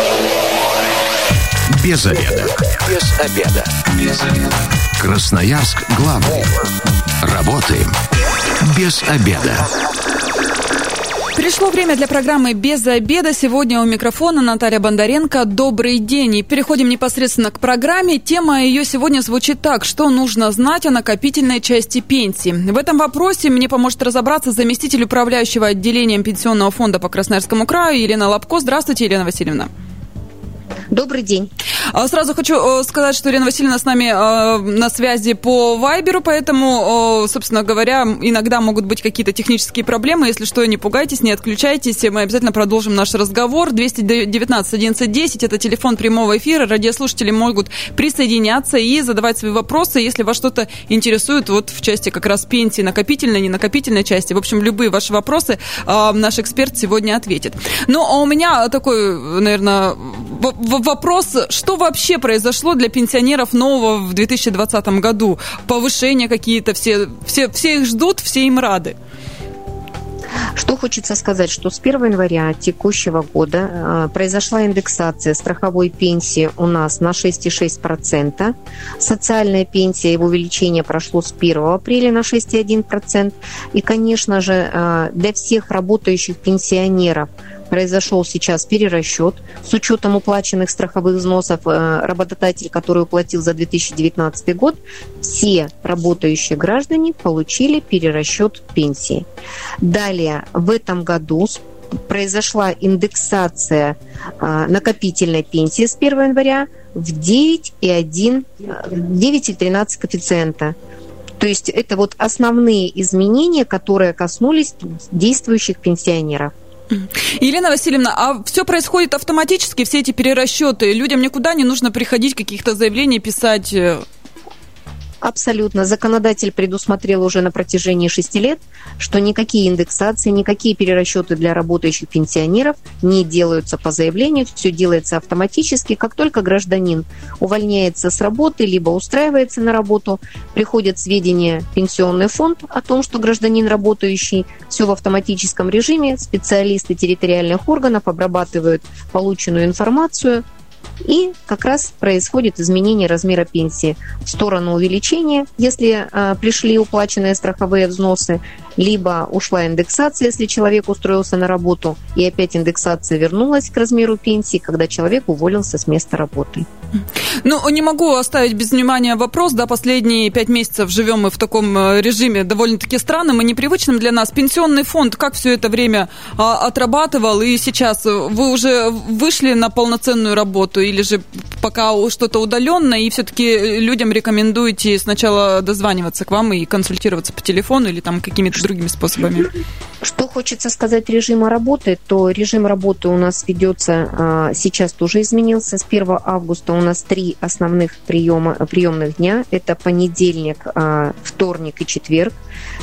Без обеда. Без обеда. Без обеда. Красноярск главный. Работаем без обеда. Пришло время для программы «Без обеда». Сегодня у микрофона Наталья Бондаренко. Добрый день. И переходим непосредственно к программе. Тема ее сегодня звучит так. Что нужно знать о накопительной части пенсии? В этом вопросе мне поможет разобраться заместитель управляющего отделением Пенсионного фонда по Красноярскому краю Елена Лобко. Здравствуйте, Елена Васильевна. Добрый день. А, сразу хочу сказать, что Ирина Васильевна с нами э, на связи по Вайберу, поэтому, собственно говоря, иногда могут быть какие-то технические проблемы. Если что, не пугайтесь, не отключайтесь. Мы обязательно продолжим наш разговор. 219 11 это телефон прямого эфира. Радиослушатели могут присоединяться и задавать свои вопросы, если вас что-то интересует вот в части как раз пенсии, накопительной, не накопительной части. В общем, любые ваши вопросы э, наш эксперт сегодня ответит. Ну, а у меня такой, наверное, вопрос, что вообще произошло для пенсионеров нового в 2020 году? Повышения какие-то, все, все, все их ждут, все им рады. Что хочется сказать, что с 1 января текущего года э, произошла индексация страховой пенсии у нас на 6,6%. Социальная пенсия, его увеличение прошло с 1 апреля на 6,1%. И, конечно же, э, для всех работающих пенсионеров – произошел сейчас перерасчет с учетом уплаченных страховых взносов э, работодатель, который уплатил за 2019 год, все работающие граждане получили перерасчет пенсии. Далее, в этом году произошла индексация э, накопительной пенсии с 1 января в 9,1, 9,13 э, коэффициента. То есть это вот основные изменения, которые коснулись действующих пенсионеров. Елена Васильевна, а все происходит автоматически, все эти перерасчеты? Людям никуда не нужно приходить, каких-то заявлений писать? Абсолютно. Законодатель предусмотрел уже на протяжении шести лет, что никакие индексации, никакие перерасчеты для работающих пенсионеров не делаются по заявлению, все делается автоматически. Как только гражданин увольняется с работы, либо устраивается на работу, приходят сведения в пенсионный фонд о том, что гражданин работающий, все в автоматическом режиме, специалисты территориальных органов обрабатывают полученную информацию, и как раз происходит изменение размера пенсии в сторону увеличения, если э, пришли уплаченные страховые взносы, либо ушла индексация, если человек устроился на работу, и опять индексация вернулась к размеру пенсии, когда человек уволился с места работы. Ну, не могу оставить без внимания вопрос, да, последние пять месяцев живем мы в таком э, режиме довольно-таки странным и непривычным для нас. Пенсионный фонд как все это время а, отрабатывал, и сейчас вы уже вышли на полноценную работу, или же пока что-то удаленно, и все-таки людям рекомендуете сначала дозваниваться к вам и консультироваться по телефону или там какими-то другими способами? Что хочется сказать режима работы, то режим работы у нас ведется а, сейчас тоже изменился. С 1 августа у нас три основных приема, приемных дня. Это понедельник, а, вторник и четверг.